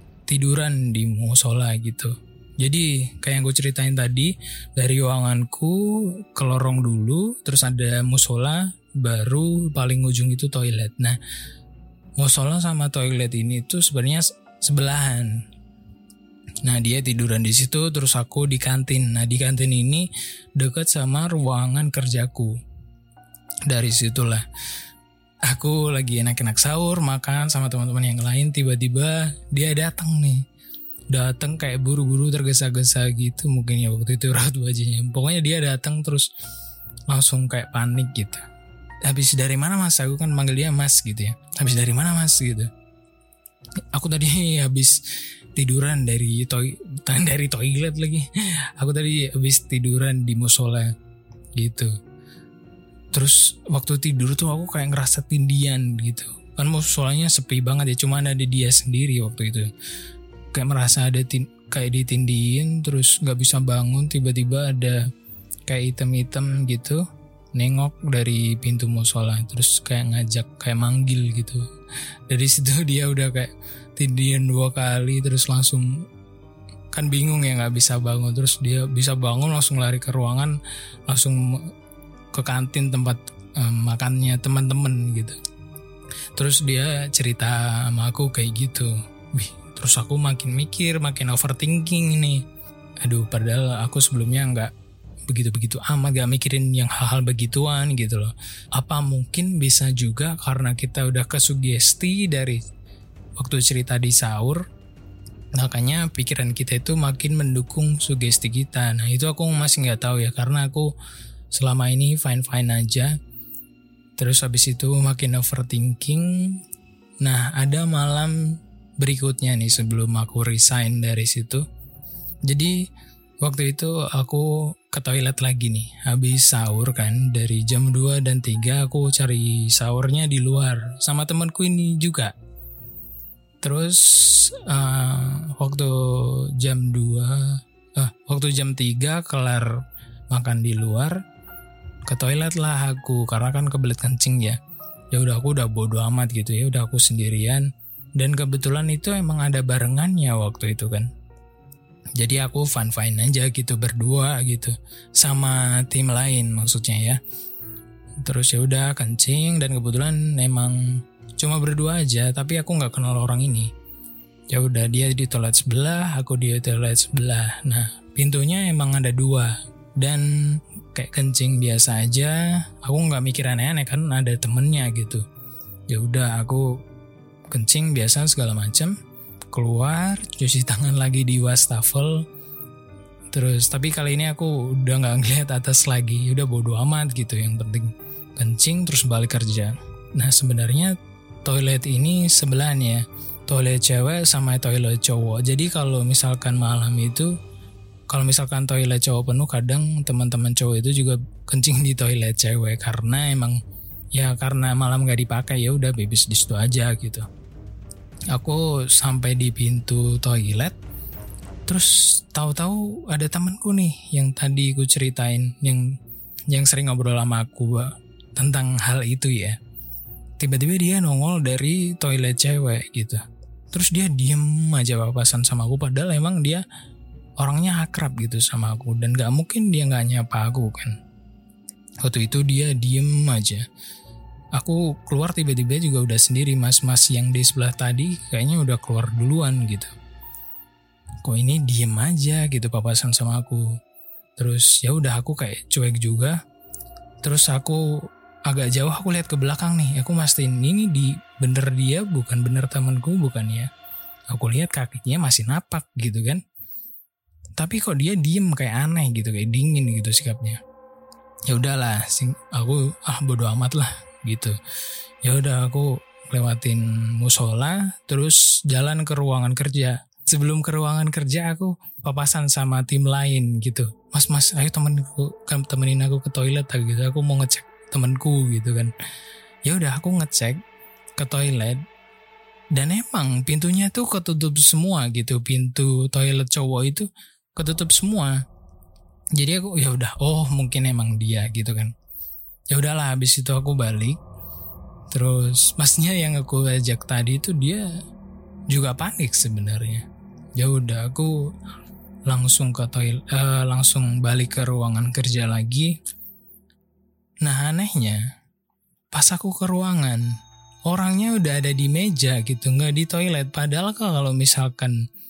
tiduran di musola gitu. Jadi kayak yang gue ceritain tadi dari ruanganku ke lorong dulu terus ada musola baru paling ujung itu toilet. Nah musola sama toilet ini tuh sebenarnya se- sebelahan Nah dia tiduran di situ terus aku di kantin. Nah di kantin ini dekat sama ruangan kerjaku. Dari situlah aku lagi enak-enak sahur makan sama teman-teman yang lain tiba-tiba dia datang nih. Datang kayak buru-buru tergesa-gesa gitu mungkin ya waktu itu raut wajahnya. Pokoknya dia datang terus langsung kayak panik gitu. Habis dari mana mas? Aku kan manggil dia mas gitu ya. Habis dari mana mas? Gitu. Aku tadi habis tiduran dari toy dari toilet lagi. Aku tadi habis tiduran di musola gitu. Terus waktu tidur tuh aku kayak ngerasa tindian gitu. Kan musolanya sepi banget ya cuma ada dia sendiri waktu itu. Kayak merasa ada tin kayak ditindiin terus nggak bisa bangun tiba-tiba ada kayak item-item gitu nengok dari pintu musola terus kayak ngajak kayak manggil gitu. Dari situ dia udah kayak tindian dua kali terus langsung kan bingung ya nggak bisa bangun. Terus dia bisa bangun langsung lari ke ruangan langsung ke kantin tempat um, makannya teman-teman gitu. Terus dia cerita sama aku kayak gitu. Wih terus aku makin mikir makin overthinking ini. Aduh padahal aku sebelumnya nggak begitu-begitu amat gak mikirin yang hal-hal begituan gitu loh. Apa mungkin bisa juga karena kita udah kesugesti dari waktu cerita di sahur makanya pikiran kita itu makin mendukung sugesti kita. Nah itu aku masih nggak tahu ya karena aku selama ini fine fine aja. Terus habis itu makin overthinking. Nah ada malam berikutnya nih sebelum aku resign dari situ. Jadi waktu itu aku ke toilet lagi nih. Habis sahur kan dari jam 2 dan 3 aku cari sahurnya di luar sama temanku ini juga. Terus uh, waktu jam 2 uh, eh, waktu jam 3 kelar makan di luar ke toilet lah aku karena kan kebelet kencing ya. Ya udah aku udah bodo amat gitu ya, udah aku sendirian dan kebetulan itu emang ada barengannya waktu itu kan. Jadi aku fun fine aja gitu berdua gitu sama tim lain maksudnya ya. Terus ya udah kencing dan kebetulan emang cuma berdua aja tapi aku nggak kenal orang ini. Ya udah dia di toilet sebelah, aku di toilet sebelah. Nah pintunya emang ada dua dan kayak kencing biasa aja. Aku nggak mikir aneh-aneh kan ada temennya gitu. Ya udah aku kencing biasa segala macam keluar cuci tangan lagi di wastafel. Terus tapi kali ini aku udah nggak ngeliat atas lagi. Udah bodo amat gitu yang penting kencing terus balik kerja. Nah sebenarnya toilet ini sebelahnya toilet cewek sama toilet cowok. Jadi kalau misalkan malam itu kalau misalkan toilet cowok penuh kadang teman-teman cowok itu juga kencing di toilet cewek. Karena emang ya karena malam gak dipakai ya udah bebas di situ aja gitu aku sampai di pintu toilet terus tahu-tahu ada temanku nih yang tadi aku ceritain yang yang sering ngobrol sama aku tentang hal itu ya. Tiba-tiba dia nongol dari toilet cewek gitu. Terus dia diem aja papasan sama aku padahal emang dia orangnya akrab gitu sama aku dan gak mungkin dia gak nyapa aku kan. Waktu itu dia diem aja aku keluar tiba-tiba juga udah sendiri mas-mas yang di sebelah tadi kayaknya udah keluar duluan gitu. Kok ini diem aja gitu papasan sama aku. Terus ya udah aku kayak cuek juga. Terus aku agak jauh aku lihat ke belakang nih. Aku mastiin ini di bener dia bukan bener temanku bukan ya. Aku lihat kakinya masih napak gitu kan. Tapi kok dia diem kayak aneh gitu kayak dingin gitu sikapnya. Ya udahlah sing aku ah bodo amat lah gitu. Ya udah aku lewatin musola terus jalan ke ruangan kerja. Sebelum ke ruangan kerja aku papasan sama tim lain gitu. Mas mas ayo temenku temenin aku ke toilet gitu. Aku mau ngecek temenku gitu kan. Ya udah aku ngecek ke toilet. Dan emang pintunya tuh ketutup semua gitu. Pintu toilet cowok itu ketutup semua. Jadi aku ya udah oh mungkin emang dia gitu kan ya udahlah habis itu aku balik. Terus masnya yang aku ajak tadi itu dia juga panik sebenarnya. Ya udah aku langsung ke toilet uh, langsung balik ke ruangan kerja lagi. Nah anehnya pas aku ke ruangan orangnya udah ada di meja gitu nggak di toilet. Padahal kalau misalkan